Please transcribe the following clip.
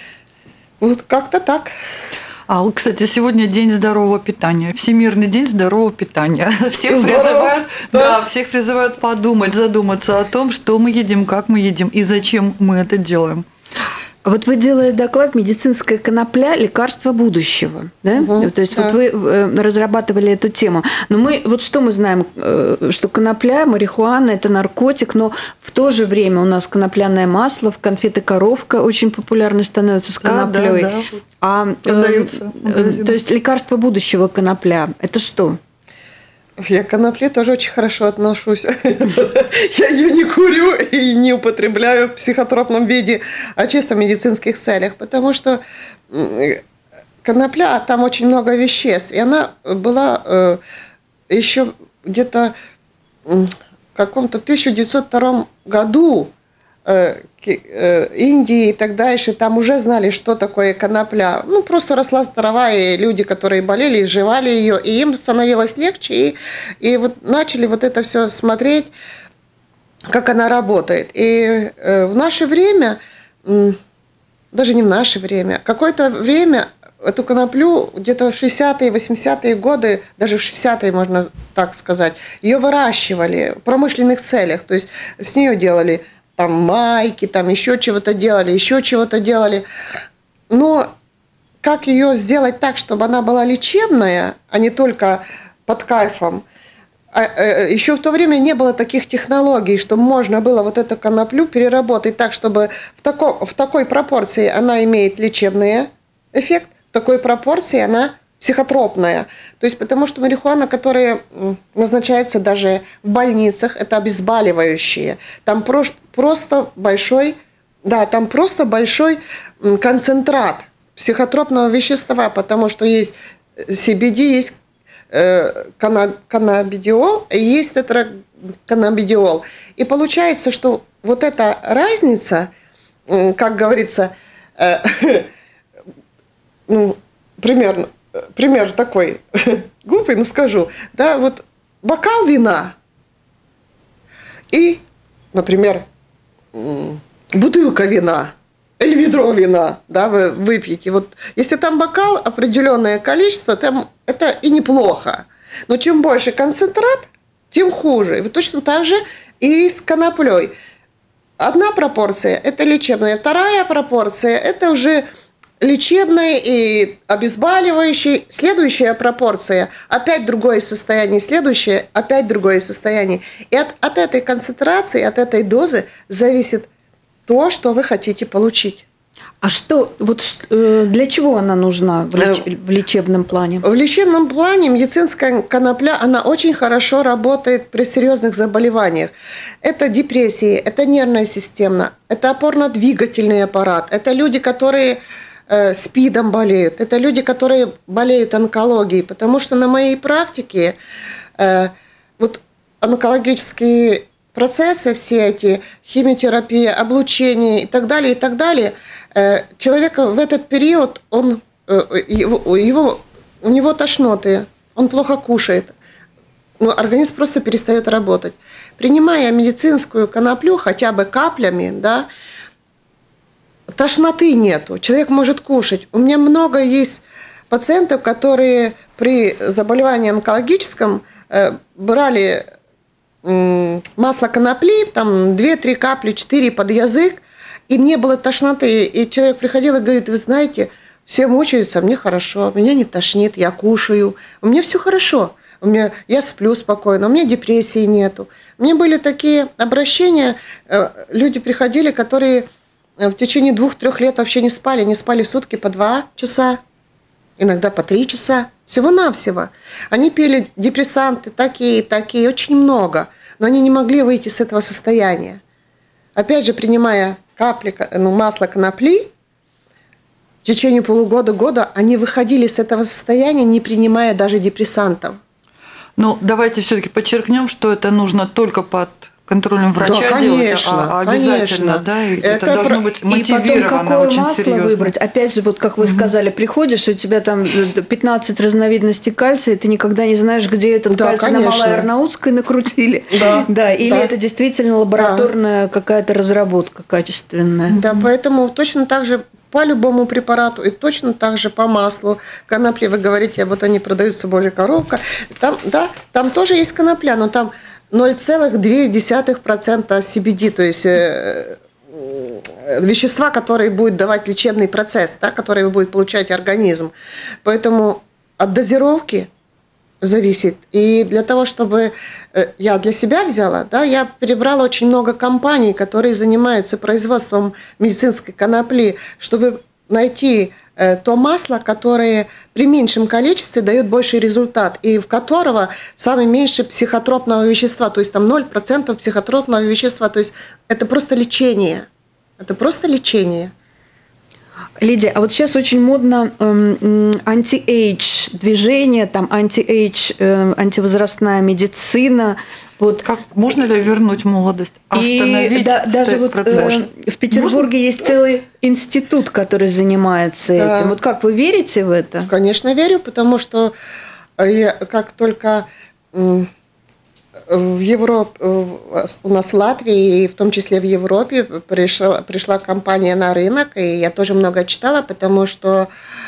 Вот как-то так. А, кстати, сегодня день здорового питания, Всемирный день здорового питания. Всех Здорово, призывают, да. да, всех призывают подумать, задуматься о том, что мы едим, как мы едим и зачем мы это делаем. Вот вы делали доклад «Медицинская конопля. Лекарство будущего». Да? Угу, То есть да. вот вы э, разрабатывали эту тему. Но мы, вот что мы знаем, э, что конопля, марихуана – это наркотик, но в то же время у нас конопляное масло, в конфеты коровка очень популярны становятся с коноплей. Да, да, да. А, Продаются. Э, то есть лекарство будущего конопля – это что? Я к конопле тоже очень хорошо отношусь. Я ее не курю и не употребляю в психотропном виде, а чисто в медицинских целях, потому что конопля, там очень много веществ, и она была э, еще где-то в каком-то 1902 году Индии и так дальше, там уже знали, что такое конопля. Ну, просто росла трава, и люди, которые болели, жевали ее, и им становилось легче, и, и вот начали вот это все смотреть, как она работает. И э, в наше время, даже не в наше время, какое-то время эту коноплю где-то в 60-е, 80-е годы, даже в 60-е, можно так сказать, ее выращивали в промышленных целях. То есть с нее делали там майки, там еще чего-то делали, еще чего-то делали. Но как ее сделать так, чтобы она была лечебная, а не только под кайфом, а, э, еще в то время не было таких технологий, что можно было вот эту коноплю переработать так, чтобы в, тако, в такой пропорции она имеет лечебный эффект, в такой пропорции она психотропная. То есть потому что марихуана, которая назначается даже в больницах, это обезболивающие. Там просто, большой, да, там просто большой концентрат психотропного вещества, потому что есть CBD, есть э, каннабидиол, есть тетраканнабидиол. И получается, что вот эта разница, как говорится, э, ну, примерно пример такой глупый, но скажу. Да, вот бокал вина и, например, бутылка вина или ведро вина, да, вы выпьете. Вот если там бокал определенное количество, там это и неплохо. Но чем больше концентрат, тем хуже. Вот точно так же и с коноплей. Одна пропорция – это лечебная, вторая пропорция – это уже лечебный и обезболивающий. Следующая пропорция – опять другое состояние. Следующее – опять другое состояние. И от, от этой концентрации, от этой дозы зависит то, что вы хотите получить. А что, вот э, для чего она нужна в, леч, в лечебном плане? В лечебном плане медицинская конопля, она очень хорошо работает при серьезных заболеваниях. Это депрессии, это нервная система, это опорно-двигательный аппарат, это люди, которые э, СПИДом болеют, это люди, которые болеют онкологией, потому что на моей практике э, вот онкологические процессы, все эти химиотерапия, облучение и так далее, и так далее, э, человека в этот период, он, э, его, его, у него тошноты, он плохо кушает, но организм просто перестает работать. Принимая медицинскую коноплю хотя бы каплями, да, тошноты нету, человек может кушать. У меня много есть пациентов, которые при заболевании онкологическом э, брали масло конопли, там 2-3 капли, 4 под язык, и не было тошноты. И человек приходил и говорит, вы знаете, все мучаются, мне хорошо, меня не тошнит, я кушаю, у меня все хорошо, у меня, я сплю спокойно, у меня депрессии нету. Мне были такие обращения, э, люди приходили, которые в течение двух-трех лет вообще не спали, не спали в сутки по два часа, иногда по три часа, всего-навсего. Они пили депрессанты такие, такие, очень много, но они не могли выйти с этого состояния. Опять же, принимая капли, ну, масло конопли, в течение полугода-года они выходили с этого состояния, не принимая даже депрессантов. Ну, давайте все-таки подчеркнем, что это нужно только под контролем врача да, делать, конечно, а обязательно, конечно. да, и это, Это должно быть И потом мотивировано какое очень масло серьезно. выбрать? Опять же, вот как вы сказали, приходишь, и у тебя там э, 15 разновидностей кальция, и ты никогда не знаешь, где этот Да, кальций на конечно. Малой Арнаутской накрутили. Да, да, или да. это действительно лабораторная какая-то разработка качественная. Да, поэтому точно так же по любому препарату и точно так же по маслу. Конопли, вы говорите, вот они продаются божья коровка. Там, да, там тоже есть конопля, но там 0,2% CBD, то есть э, э, вещества, которые будет давать лечебный процесс, да, который будет получать организм. Поэтому от дозировки зависит. И для того, чтобы э, я для себя взяла, да, я перебрала очень много компаний, которые занимаются производством медицинской конопли, чтобы найти то масло, которое при меньшем количестве дает больший результат, и в которого самый меньше психотропного вещества, то есть там 0% психотропного вещества, то есть это просто лечение. Это просто лечение. Лидия, а вот сейчас очень модно эм, анти-эйдж движение, там анти-эйдж, эм, антивозрастная медицина. Вот. Как можно ли вернуть молодость? И Остановить да- даже вот процесс? э, в Петербурге есть целый институт, который занимается Да. этим. Вот как вы верите в это? Конечно, верю, потому что э, я, как только в Европе, у нас в Латвии, и в том числе в Европе, пришла, пришла компания на рынок, и я тоже много читала, потому что